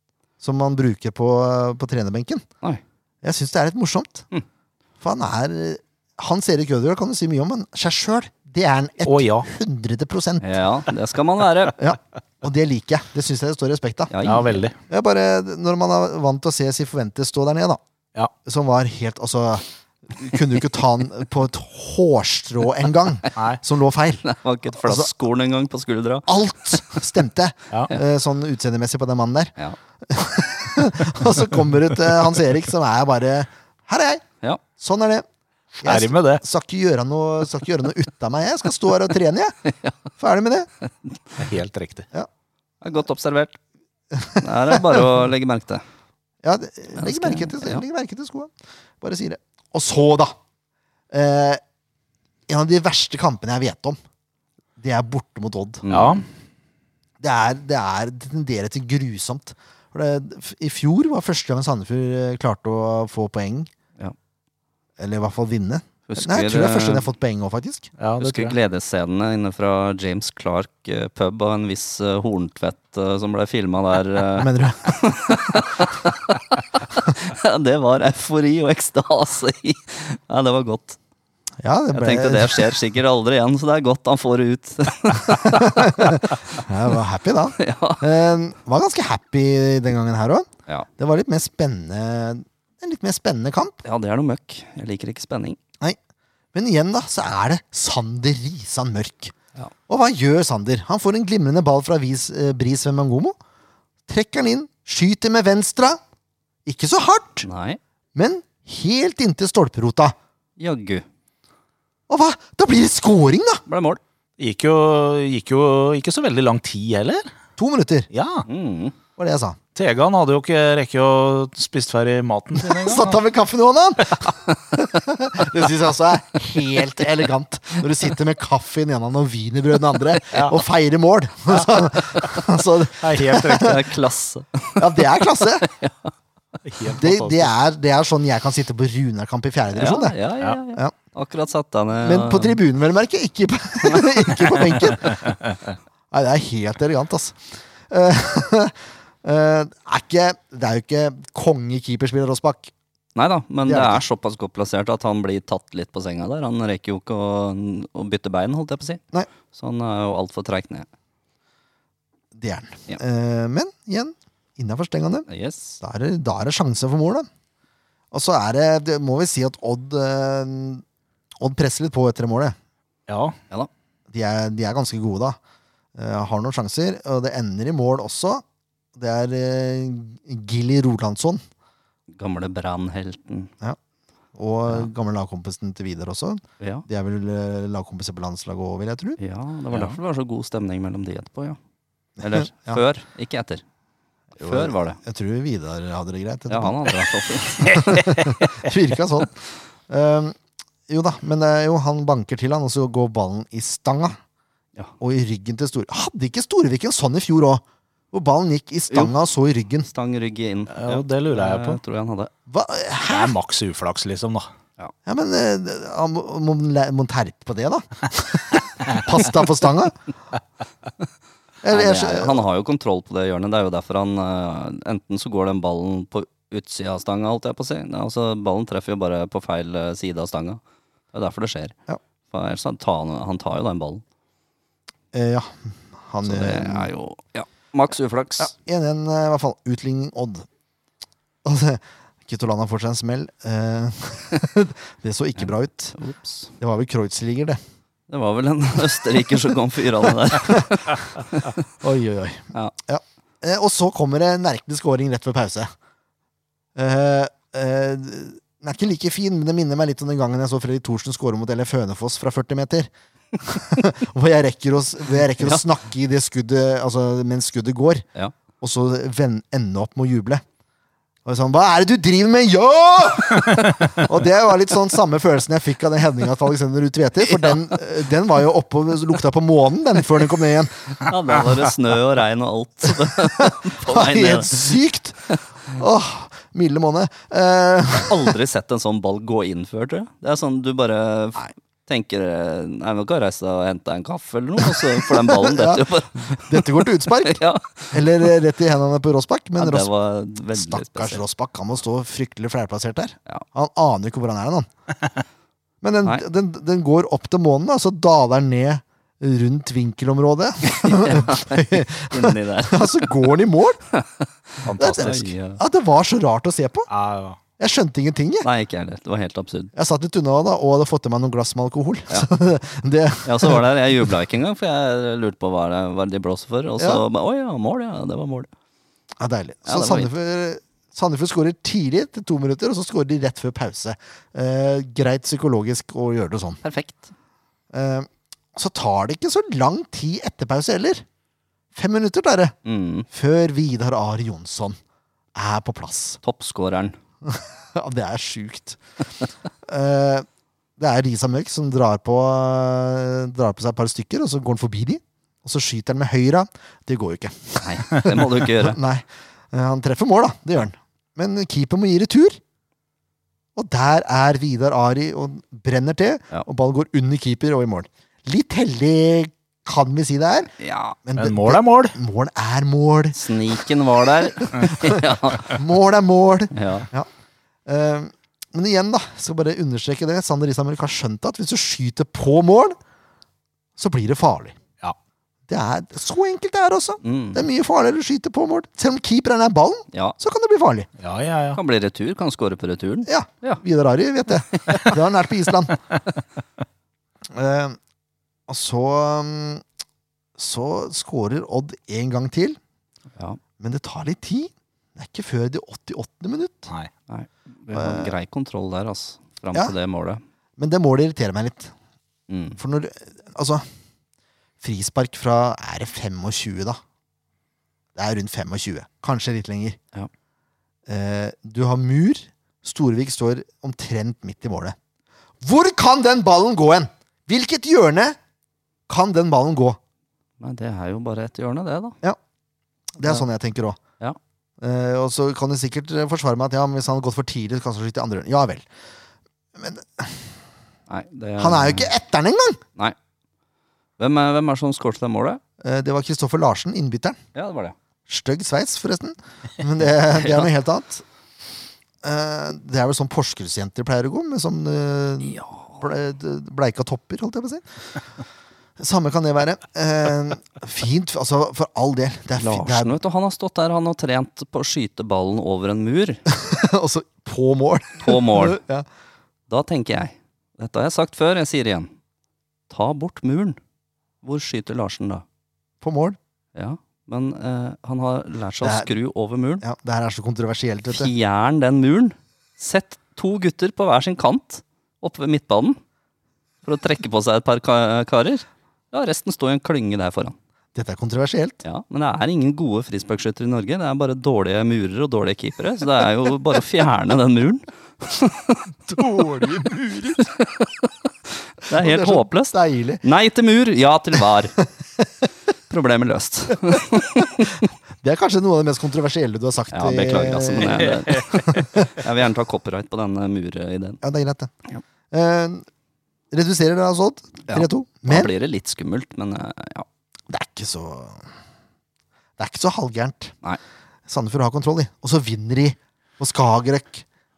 Som man bruker på, på trenerbenken. Nei. Jeg syns det er litt morsomt. Mm. For han er Hans Erik Ødegaard kan du si mye om, men seg sjøl, det er han Å ja. 100 prosent. ja, det skal man være. Ja. Og det liker jeg. Det syns jeg det står respekt av. Ja, veldig. Jeg bare, når man er vant til å se Sifuentes stå der nede, da. Ja. Som var helt Altså, kunne du ikke ta han på et hårstrå en gang Nei. som lå feil? Det var ikke et altså- flaskhorn engang på skuldra. Alt stemte, Ja. eh, sånn utseendemessig, på den mannen der. Ja. Og så kommer det ut eh, Hans Erik, som er bare Her er jeg! ja. Sånn er det. Ferdig med det. skal ikke gjøre noe, skal ikke gjøre noe ut av meg, jeg. Skal stå her og trene, jeg. Ferdig med det. Helt riktig. Ja, Godt observert. Det er det bare å legge merke til. Ja, det- legg skal- merke, til, ja. legg merke til skoa. Bare sier det. Og så, da! Eh, en av de verste kampene jeg vet om, det er borte mot Odd. Mm. Ja. Det er, det er det tenderer til grusomt. For det, f- I fjor var første gang Sandefjord eh, klarte å få poeng. Ja. Eller i hvert fall vinne. Husker, Nei, jeg tror det er første gang eh, jeg har fått poeng òg, faktisk. ja, det Husker tror jeg. gledesscenene inne fra James Clark eh, pub og en viss eh, Horntvedt eh, som ble filma der. eh. Mener du? det var eufori og ekstase i Ja, det var godt. Ja, det Jeg ble, tenkte det skjer sikkert aldri igjen, så det er godt han får det ut. Jeg var happy da. ja. Eh, var ganske happy den gangen her òg. Ja. Det var litt mer spennende en litt mer spennende kamp. ja, det er noe møkk. Jeg liker ikke spenning. Men igjen, da, så er det Sander Risan Mørk. Ja. Og hva gjør Sander? Han får en glimrende ball fra Vis, eh, Bris Wembangomo. Trekker den inn, skyter med venstre. Ikke så hardt, Nei. men helt inntil stolperota. Jaggu. Og hva? Da blir det scoring, da! Ble mål. Gikk jo, gikk jo ikke så veldig lang tid heller. To minutter, Ja. Mm. var det jeg sa. Tegan hadde jo ikke rekke å spist ferdig maten sin Satt engang. han med kaffen i hånda? Det syns jeg også er helt elegant. Når du sitter med kaffe i den ene og wienerbrød i den andre og feirer mål. Så, så, Nei, Helt riktig. Det er klasse. ja, det er klasse. Helt Det, fantastisk. det, er, det er sånn jeg kan sitte på Runar-kamp i fjerde divisjon. ja, det. ja, Ja. ja, ja. Akkurat satt eh, deg ned. Men på og- tribunen, vel å merke. Ikke på, ikke på benken. Nei, det er helt elegant, altså. Eh, er ikke, det er jo ikke konge-keeperspiller Rossbakk. Nei da, men Det det er er, det såpass godt plassert at han blir tatt litt på senga der. Han rekker jo ikke å, å bytte bein, holdt jeg på å si. Nei. Så han er jo altfor treig ned. Det er han. Ja. Eh, men igjen, innafor stengene. Yes. Da er det, da er det sjanse for mål, da. Og så er det, det må vi si at Odd eh, Odd presser litt på etter det målet. Ja. Ja da. De er, de er ganske gode da. Eh, har noen sjanser, og det ender i mål også. Det er eh, Gilly Rolandsson Gamle brannhelten. og gamle lagkompisen til Vidar også. Ja. De er vel eh, lagkompiser på landslaget òg, vil jeg tro. ja, det var Ja. derfor det var så god stemning mellom de etterpå, ja. Eller Ja. før, ikke etter. Jo, Før var det. Jeg tror Vidar hadde det greit. Ja, han hadde vært oppe. Det Virka sånn. Ehm, jo da, men eh, jo, han banker til, han, og så går ballen i stanga. Ja. Og i ryggen til Store... Hadde ikke Storevik en sånn i fjor òg? Hvor ballen gikk i stanga og så i ryggen. Stang rygg inn. Ja, og det lurer jeg på. Det tror jeg han hadde. Hva? Det er maks uflaks, liksom, da. Ja, men eh, han må, må, han læ- må han terpe på det, da? Pass deg på stanga! Jeg, Nei, jeg, det er, skjø- han har jo kontroll på det hjørnet. Det er jo derfor han eh, Enten så går den ballen på utsida av stanga, holdt jeg på å si. Nei, Altså, ballen treffer jo bare på feil eh, side av stanga. Det er derfor det skjer. Ja. For ellers han tar, han- han tar jo den ballen. eh, ja, han Så det eh, er jo ja, maks uflaks. Ja, 1-1 eh, i hvert fall. Utligning Odd. Og det- Kitolana får seg en smell. Eh, det så ikke bra ut. Ops. Det var vel Kreuzliger, det. Det var vel en østerriker som kom fyrende der. Oi, oi, oi. Ja. Eh, og så kommer det en merkelig scoring rett før pause. Eh, eh, den er ikke like fin, men det minner meg litt om den gangen jeg så Fredrik Thorsen score mot LF Hønefoss fra 40 meter. hvor jeg rekker, å, s- hvor jeg rekker Ja. å snakke i det skuddet altså, mens skuddet går, Ja. og så ven, ende opp med å juble. Og sånn, Hva er det du driver med?! Ja! og det var litt sånn samme følelsen jeg fikk av den hendinga til Alexander Ruud Tveter. For den, eh, den var jo oppe og lukta på månen den før den kom ned igjen. Ja, da var det snø og regn og alt. Så det, på vei Helt ned. sykt! Åh, milde måned. Eh, Aldri sett en sånn ball gå inn før, tror jeg. Det er sånn du bare f- tenker eh, Nei, vi kan reise og hente en kaffe eller noe, og så får den ballen dette jo bare. dette går til utspark, Ja. eller eh, rett i hendene på Rossbakk. Men ja, det Ross, var veldig stakkars spesielt. Rossbakk han må stå fryktelig flerplassert der. Ja. Han aner ikke hvor han er hen, han. Men den, Nei. den, den går opp til månen, og så daler den ned rundt vinkelområdet. Inni der. Og så går den i mål! Fantastisk. Oi, ja. Ja, det var så rart å se på. Ja, ja. Jeg skjønte ingenting. Jeg, Nei, ikke jeg heller. Det var helt absurd. jeg satt litt unna da, og hadde fått i meg noen glass med alkohol. Så det, Ja, så var det, Jeg jubla ikke engang, for jeg lurte på hva det hva de blåser for. Og så Ja. bare, Å ja, mål, ja. Det var mål. Ja, deilig. Ja, Så det var Sandefjord, Sandefjord skårer tidlig til to minutter, og så skårer de rett før pause. Eh, greit psykologisk å gjøre det sånn. Perfekt. Eh, så tar det ikke så lang tid etter pause heller. Fem minutter tar det Mm. før Vidar Ari Jonsson er på plass. Toppskåreren. Ja, det er sjukt. Eh, det er Risa Mørk som drar på, drar på seg et par stykker, og så går han forbi de. Og så skyter han med høyre. Det går jo ikke. Nei, det må du ikke gjøre. Nei, eh, Han treffer mål, da. Det gjør han. Men keeper må gi retur. Og der er Vidar Ari og brenner til, Ja. og ballen går under keeper og i mål. Litt heldig kan vi si det er, Ja, men, det- Men mål er mål. det- mål er mål. sniken var der. ja, Mål er mål. ja. Eh, men igjen, da, skal bare understreke det. Sander Isamurk har skjønt at hvis du skyter på mål, så blir det farlig. Ja. Det er så enkelt det er også. Mm. Det er mye farligere å skyte på mål. Selv om keeperen er ballen, ja. så kan det bli farlig. Ja, ja, ja. Kan bli retur, kan skåre på returen. Ja. Ja. Vidar Ari, vet jeg. Det har han lært på Island. Eh, og så mm, Så skårer Odd en gang til, Ja. men det tar litt tid. Det er ikke før det 88. minutt. Nei. Vi har grei kontroll der, altså. Fram Eh. Ja. til det målet. Men det målet irriterer meg litt. Mm. For når Altså, frispark fra Er det 25, da? Det er rundt 25. Kanskje litt lenger. Ja. Eh, du har mur. Storvik står omtrent midt i målet. Hvor kan den ballen gå hen? Hvilket hjørne kan den ballen gå? Nei, det er jo bare et hjørne, det, da. Det er Ja. sånn jeg tenker òg. Ja. Eh, og så kan du sikkert eh, forsvare meg at ja, men hvis han hadde gått for tidlig, så kan han skyte i andre hjørne. Ja vel. Nei, det Han er jo ikke etteren engang! Hvem er, hvem er som skåret det målet? Eh, det var Kristoffer Larsen, innbytteren. Ja, det var det. Stygg sveis, forresten. Men det, det er noe helt annet. Eh, det er vel sånn Porsgrunnsjenter pleier å gå, med sånn eh, Ja. ble, d- bleika topper, holdt jeg på å si. Samme kan det være. Eh, fint, altså, for all del. Det er fint, Larsen, det vet du. Han har stått der han har trent på å skyte ballen over en mur er også på mål. på mål. Ja. Da tenker jeg Dette har jeg sagt før, jeg sier igjen. Ta bort muren. Hvor skyter Larsen da? På mål. Ja, men eh, han har lært seg å Det skru over muren. Ja, det her er så kontroversielt, vet du. Fjern den muren. Sett to gutter på hver sin kant oppe ved midtbanen for å trekke på seg et par ka karer. Ja, resten står i en klynge der foran. Dette er kontroversielt. Ja, Men det er ingen gode frisparkskyttere i Norge. Det er bare dårlige murer og dårlige keepere. Så det er jo bare å fjerne den muren. Dårlige murer! Det er helt Det er så håpløst. Deilig. Nei til mur, ja til var. Problemet løst. Det er kanskje noe av det mest kontroversielle du har sagt. Ja, i- beklager, altså. Men jeg, jeg vil gjerne ta copyright på denne murideen. Ja, det er greit, det. Ja. Eh, reduserer det altså Odd. Ja. 3-2. Da Men blir det litt skummelt, men eh, ja. det er ikke så Det er ikke så halvgærent. Nei. Sandefjord har kontroll, de. Og så vinner de på Skagerrak